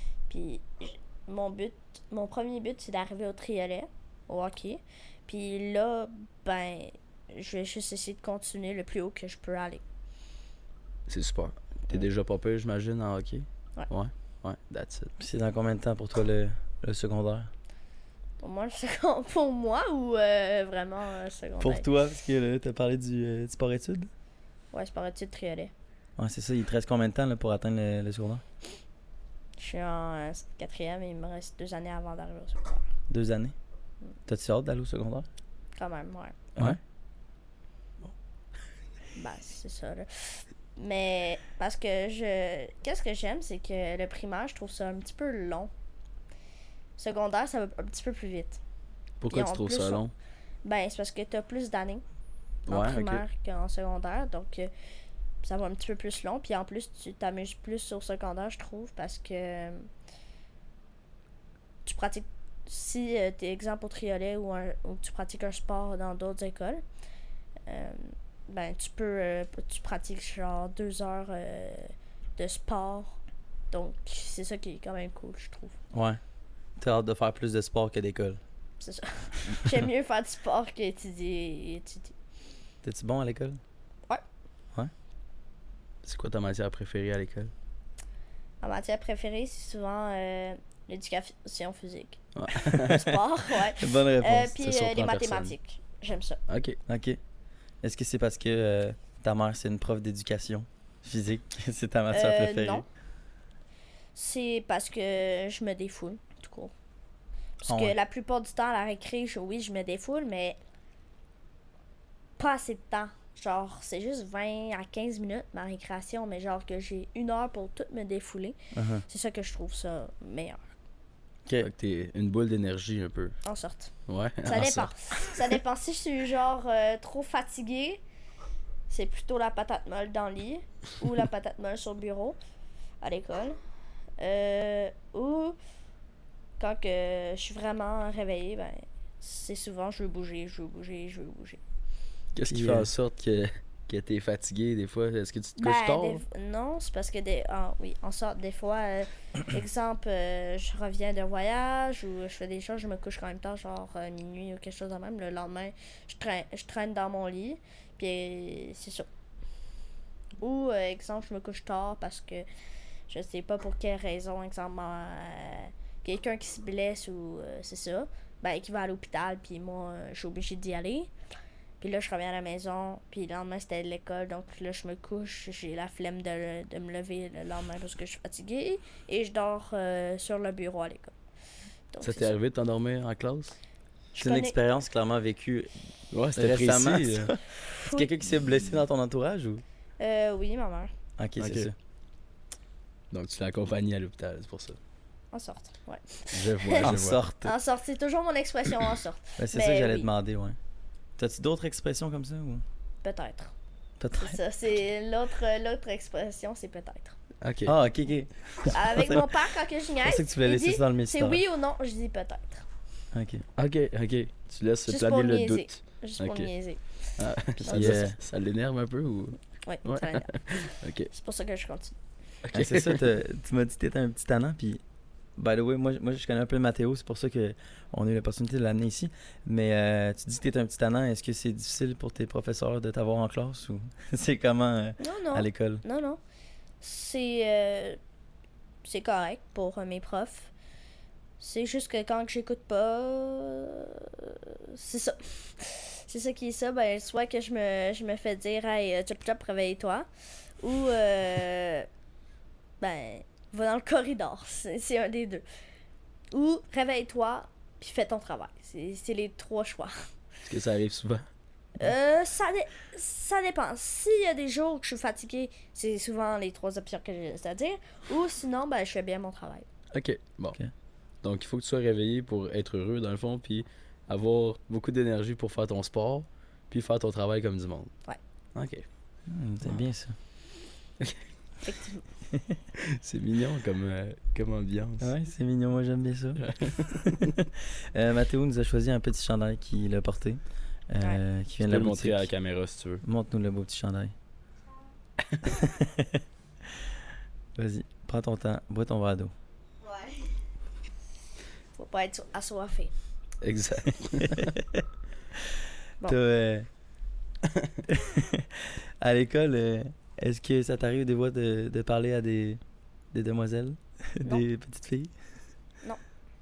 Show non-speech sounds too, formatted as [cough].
Puis, j- mon but, mon premier but, c'est d'arriver au triolet, au hockey. Puis là, ben, je vais juste essayer de continuer le plus haut que je peux aller. C'est super. T'es Mm. déjà pas peu, j'imagine, en hockey? Ouais. Ouais, ouais, that's it. Puis c'est dans combien de temps pour toi le, le secondaire? Pour moi, le second- [laughs] pour moi ou euh, vraiment euh, secondaire? Pour toi, parce que là, t'as parlé du, euh, du sport-études? Ouais, c'est par le titre triolet. Ouais, c'est ça. Il te reste combien de temps là, pour atteindre le, le secondaire? Je suis en euh, quatrième et il me reste deux années avant d'arriver au secondaire. Deux années? T'as-tu hâte d'aller au secondaire? Quand même, ouais. Ouais. Bah, c'est ça, là. Mais parce que je. Qu'est-ce que j'aime, c'est que le primaire, je trouve ça un petit peu long. Secondaire, ça va un petit peu plus vite. Pourquoi Puis tu en trouves plus, ça on- long? Ben, c'est parce que t'as plus d'années en Ouais, ok. primaire qu'en secondaire, donc euh, ça va un petit peu plus long. Puis en plus, tu t'amuses plus au secondaire, je trouve, parce que euh, tu pratiques. Si euh, t'es exemple au triolet ou, un- ou que tu pratiques un sport dans d'autres écoles, euh, ben tu peux. euh, tu pratiques genre deux heures euh, de sport. Donc c'est ça qui est quand même cool, je trouve. Ouais. T'as hâte de faire plus de sport que d'école. C'est ça. J'aime mieux faire du sport qu'étudier. étudier. T'es-tu bon à l'école? C'est quoi ta matière préférée à l'école? Ma matière préférée, c'est souvent euh, l'éducation physique. Ouais. le sport, [laughs] [laughs] ouais. Bonne Euh, réponse. puis ça euh, surprend les personne. mathématiques. J'aime ça. Ok. Euh, Ok. Est-ce que c'est parce que euh, ta mère, c'est une prof d'éducation physique? [laughs] c'est ta matière Euh, préférée? non. C'est parce que je me défoule, tout court. Parce Ah que ouais. la plupart du temps, à la récré, je- oui, je me défoule, mais pas assez de temps. Genre, c'est juste 20 à 15 minutes ma récréation, mais genre que j'ai une heure pour tout me défouler. Uh-huh. C'est ça que je trouve ça meilleur. Fait que t'es une boule d'énergie un peu. En sorte. Ouais. [laughs] Ça en dépend. sorte. ça dépend. Si je suis genre euh, trop fatiguée, c'est plutôt la patate molle dans le lit ou la patate molle sur le bureau à l'école. Euh, ou quand que je suis vraiment réveillée, ben, c'est souvent je veux bouger, je veux bouger, je veux bouger. Qu'est-ce qui Puis, fait euh, en sorte que, que t'es fatigué des fois? Est-ce que tu te couches Ben, tard? des f- Non, c'est parce que des. ah oui, en sorte, des fois, euh, [clears throat] exemple, euh, je reviens d'un voyage ou je fais des choses, je me couche quand même tard, genre euh, minuit ou quelque chose de même. Le lendemain, je traîne, je traîne dans mon lit, puis euh, c'est ça. Ou, euh, exemple, je me couche tard parce que je sais pas pour quelle raison, exemple, euh, quelqu'un qui se blesse ou euh, c'est ça, ben, qui va à l'hôpital, puis moi, euh, je suis obligée d'y aller. Puis là, je reviens à la maison. Puis le lendemain, c'était l'école. Donc là, je me couche. J'ai la flemme de, de me lever le lendemain parce que je suis fatiguée. Et je dors euh, sur le bureau à l'école. Donc, Ça c'est t'est arrivé de t'endormir en classe? Je C'est une connais- expérience clairement vécue Ouais, récemment. précis, euh. ça. [laughs] là. C'est quelqu'un qui s'est blessé dans ton entourage ou? Euh, oui, ma mère. Ok, Ok. c'est ça. Donc tu l'as accompagné à l'hôpital, c'est pour ça. En sorte, ouais. Je vois, je En vois. sorte. [laughs] En sorte, c'est toujours mon expression en sorte. [laughs] Ben, c'est Ben ça que j'allais oui. demander, ouais. T'as-tu d'autres expressions comme ça ou Peut-être. C'est peut-être ça, c'est l'autre l'autre expression, c'est peut-être. Ok. [laughs] Ah, ok, ok. Avec C'est mon père, quand que je Je niaise, pensais que tu voulais il laisser dit, ça dans le c'est mystère. oui ou non, je dis peut-être. Ok. Ok, ok. Tu laisses Juste planer pour le niaiser. doute. Juste Ok. pour niaiser. Ah, Puis, [laughs] ça, euh, ça- ça l'énerve un peu ou. Ouais, Ouais. ça m'énerve. Ok. C'est pour ça que je continue. ok. Ouais, Ah, c'est [laughs] ça, t'as- tu m'as dit que t'étais un petit tannant, puis by the way, moi, moi je connais un peu Mathéo, c'est pour ça que on a eu l'opportunité de l'amener ici. Mais euh, tu dis que t'es un petit tannant, est-ce que c'est difficile pour tes professeurs de t'avoir en classe ou [laughs] c'est comment euh, Non, non. à l'école? Non, non. C'est. euh, c'est correct pour euh, mes profs. C'est juste que quand que j'écoute pas. euh, c'est ça. [laughs] C'est ça qui est ça. Ben, soit que je me, je me fais dire, hey, euh, chop chop, réveille-toi. Ou. euh, [laughs] ben, va dans le corridor. [laughs] C'est c'est un des deux. Ou réveille-toi, puis fais ton travail. C'est c'est les trois choix. Est-ce que ça arrive souvent? Euh, ça, dé- ça dépend. S'il y a des jours que je suis fatiguée, c'est souvent les trois options que j'ai, c'est-à-dire. Ou sinon, ben, je fais bien mon travail. Ok. Bon. Ok. Donc il faut que tu sois réveillé pour être heureux dans le fond, puis avoir beaucoup d'énergie pour faire ton sport, puis faire ton travail comme du monde. Ouais. Ok. [laughs] Hmm, c'est Ah. bien ça. Effectivement. C'est mignon comme, euh, comme ambiance. Ouais, c'est mignon, moi j'aime bien ça. [laughs] Euh, Mathéo nous a choisi un petit chandail qu'il a porté, euh, qui Tu vient peux de la le boutique. montrer à la caméra si tu veux. Montre-nous le beau petit [laughs] chandail. Vas-y, prends ton temps, bois ton verre d'eau. Ouais. Faut pas être assoiffé. Exact. [laughs] Bon. T'as, euh, [laughs] à l'école, euh, est-ce que ça t'arrive des fois de, de parler à des, des demoiselles, Non. des petites filles?